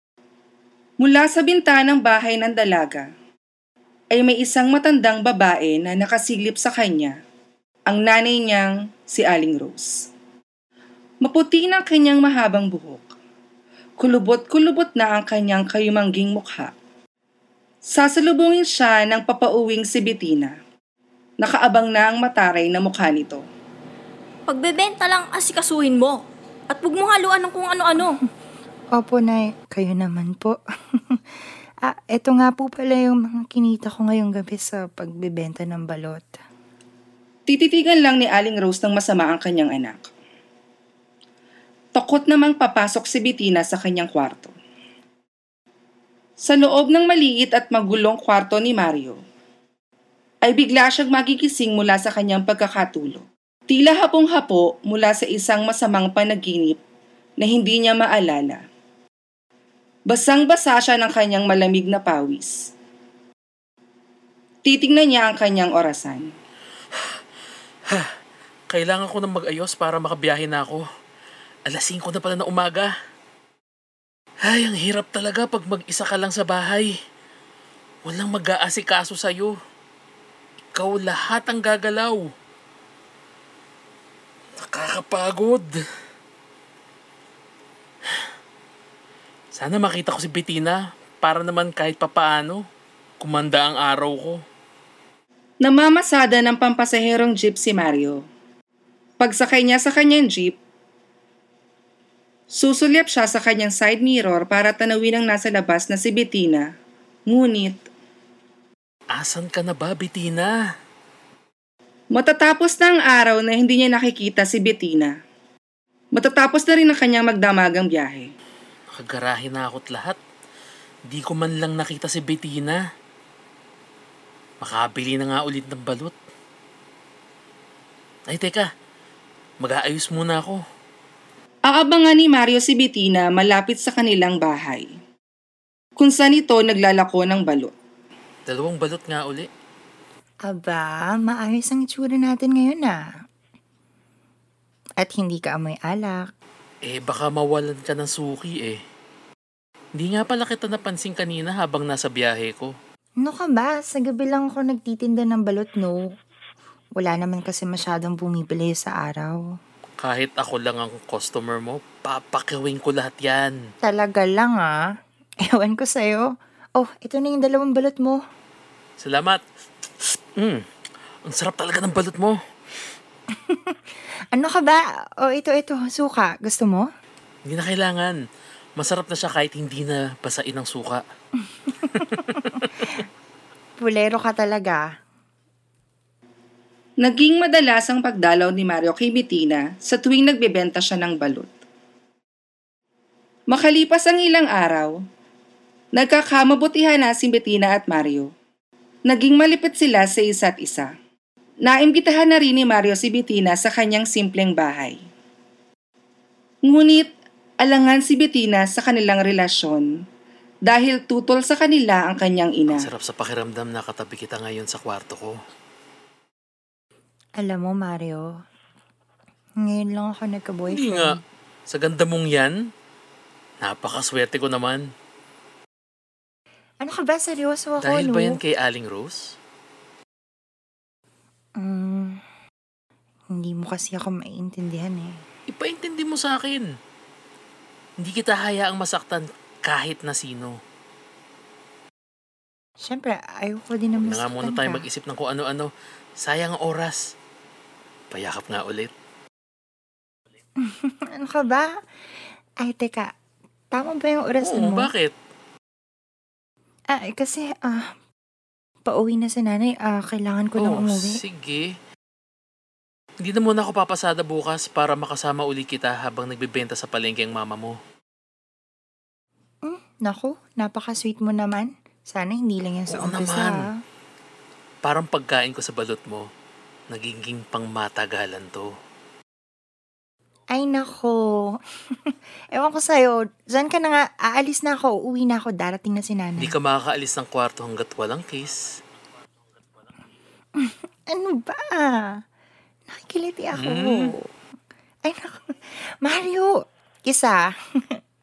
Mula sa bintanang bahay ng dalaga, ay may isang matandang babae na nakasilip sa kanya, ang nanay niyang si Aling Rose. Maputi ng kanyang mahabang buhok. Kulubot-kulubot na ang kanyang kayumangging mukha. Sasalubungin siya ng papauwing si Bettina nakaabang na ang mataray na mukha nito. Pagbebenta lang asikasuhin mo. At huwag mo haluan ng kung ano-ano. Opo, Nay. Kayo naman po. ah, eto nga po pala yung mga kinita ko ngayong gabi sa pagbebenta ng balot. Tititigan lang ni Aling Rose ng masama ang kanyang anak. Takot namang papasok si Bettina sa kanyang kwarto. Sa loob ng maliit at magulong kwarto ni Mario, ay bigla siyang magigising mula sa kanyang pagkakatulog. Tila hapong-hapo mula sa isang masamang panaginip na hindi niya maalala. Basang-basa siya ng kanyang malamig na pawis. Titingnan niya ang kanyang orasan. Kailangan ko nang mag-ayos para makabiyahe na ako. Alas 5 na pala na umaga. Ay, ang hirap talaga pag mag-isa ka lang sa bahay. Walang mag-aasikaso sa'yo. Ikaw lahat ang gagalaw. Nakakapagod. Sana makita ko si Bettina para naman kahit papaano kumanda ang araw ko. Namamasada ng pampasaherong jeep si Mario. Pagsakay niya sa kanyang jeep, susulyap siya sa kanyang side mirror para tanawin ang nasa labas na si Bettina. Ngunit, Asan ka na ba, Bettina? matatapos na ang araw na hindi niya nakikita si Bettina. Matatapos na rin ang kanyang magdamagang biyahe. Nakagarahe na ako't lahat. Di ko man lang nakita si Bettina. Makabili na nga ulit ng balot. Ay, teka. Mag-aayos muna ako. Aabangan ni Mario si Bettina malapit sa kanilang bahay. Kung saan ito naglalako ng balot. Dalawang balot nga uli. Aba, maayos ang itsura natin ngayon ah. At hindi ka amoy alak. Eh, baka mawalan ka ng suki eh. Hindi nga pala kita napansin kanina habang nasa biyahe ko. Ano ka ba? Sa gabi lang ako nagtitinda ng balot, no? Wala naman kasi masyadong bumibili sa araw. Kahit ako lang ang customer mo, papakiwing ko lahat yan. Talaga lang ah. Ewan ko sa'yo. Oh, ito na yung dalawang balot mo. Salamat. Mm, ang sarap talaga ng balot mo. Ano ka ba? Oh, ito, ito. Suka. Gusto mo? Hindi na kailangan. Masarap na siya kahit hindi na basain ng suka. Pulero ka talaga. Naging madalas ang pagdalaw ni Mario kay Bettina sa tuwing nagbebenta siya ng balot. Makalipas ang ilang araw, nagkakamabutihan na si Bettina at Mario. Naging malipit sila sa isa't isa. Naimbitahan na rin ni Mario si Bettina sa kanyang simpleng bahay. Ngunit alangan si Bettina sa kanilang relasyon dahil tutol sa kanila ang kanyang ina. Sarap sa pakiramdam na katabi kita ngayon sa kwarto ko. Alam mo, Mario, ngayon lang ako nagka-boyfriend. Hindi nga. Sa ganda mong yan, napakaswerte ko naman. Ano ka ba? Seryoso ako, Dahil no? ba yan kay Aling Rose? Mm, hindi mo kasi ako maintindihan eh. Ipaintindi mo sa akin. Hindi kita hayaang masaktan kahit na sino. Siyempre, ayoko din Na nga muna saktan tayo ka. mag-isip ng kung ano-ano. Sayang ang oras. Payakap nga ulit. ano ka ba? Ay, teka. Tama ba yung oras Oo, mo? bakit? Ah, kasi, ah, pauwi na si nanay. Ah, kailangan ko nang Oh, umuwi. sige. Hindi na muna ako papasada bukas para makasama uli kita habang nagbebenta sa palengke ang mama mo. Hmm, naku, napaka-sweet mo naman. Sana hindi lang yan sa Oo umpisa. naman. ah. Parang pagkain ko sa balot mo, nagiging pangmatagalan to. Ay, nako. Ewan ko sa'yo. Diyan ka na nga. Aalis na ako. Uwi na ako. Darating na si nanay. Hindi ka makakaalis ng kwarto hanggat walang kiss. Ano ba? Nakikiliti ako. Hmm. Ay, naku. Mario, isa.